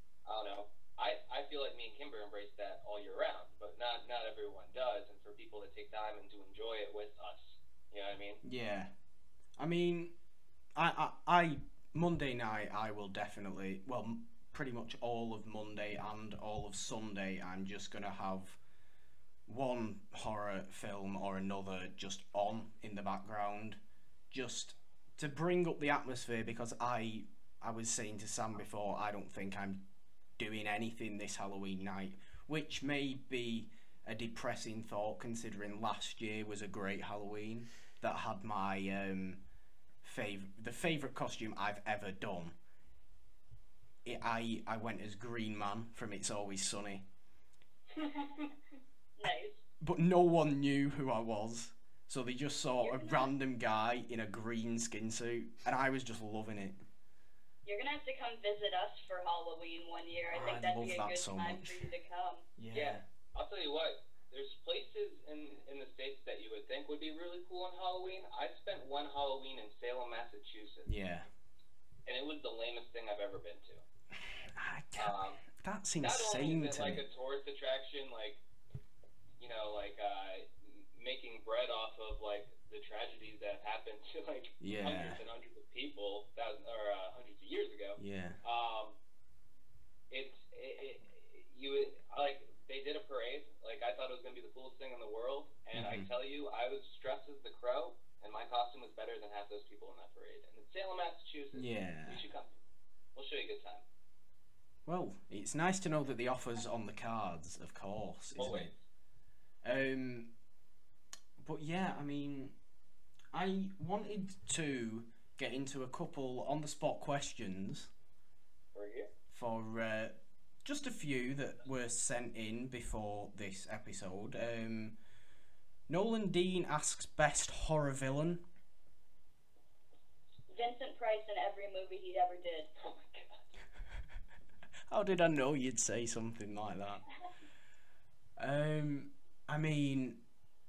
I don't know. I, I feel like me and Kimber embrace that all year round, but not not everyone does. And for people to take time and to enjoy it with us, you know what I mean? Yeah, I mean, I, I, I Monday night I will definitely well pretty much all of Monday and all of Sunday I'm just gonna have one horror film or another just on in the background, just to bring up the atmosphere because I I was saying to Sam before I don't think I'm doing anything this Halloween night, which may be a depressing thought considering last year was a great Halloween that had my um, fav- the favorite costume I've ever done. It, I I went as Green Man from It's Always Sunny, nice. but no one knew who I was, so they just saw a You're not- random guy in a green skin suit, and I was just loving it. You're gonna have to come visit us for Halloween one year. I Oh, think I'd that'd be a that good so time much. for you to come. Yeah. I'll tell you what. There's places in in the states that you would think would be really cool on Halloween. I spent one Halloween in Salem, Massachusetts, Yeah. and it was the lamest thing I've ever been to. I can't, Um, that's not only is it like me. a tourist attraction, like you know, like uh, making bread off of like the tragedies that happened to like Yeah. hundreds and hundreds of people, thousand or uh, hundreds of years ago. Yeah. Um, it's it, it, you would- like they did a parade. Like I thought it was gonna be the coolest thing in the world, and I Mhm. tell you, I was dressed as the crow, and my costume was better than half those people in that parade. And it's Salem, Massachusetts. Yeah. You should come. We'll show you a good time. Well, it's nice to know that the offer's on the cards, of course. Isn't Always. It? Um, but yeah, I mean, I wanted to get into a couple on the spot questions for uh, just a few that were sent in before this episode. Um, Nolan Dean asks best horror villain. Vincent Price in every movie he ever did. Oh my god. How did I know you'd say something like that? Um, I mean,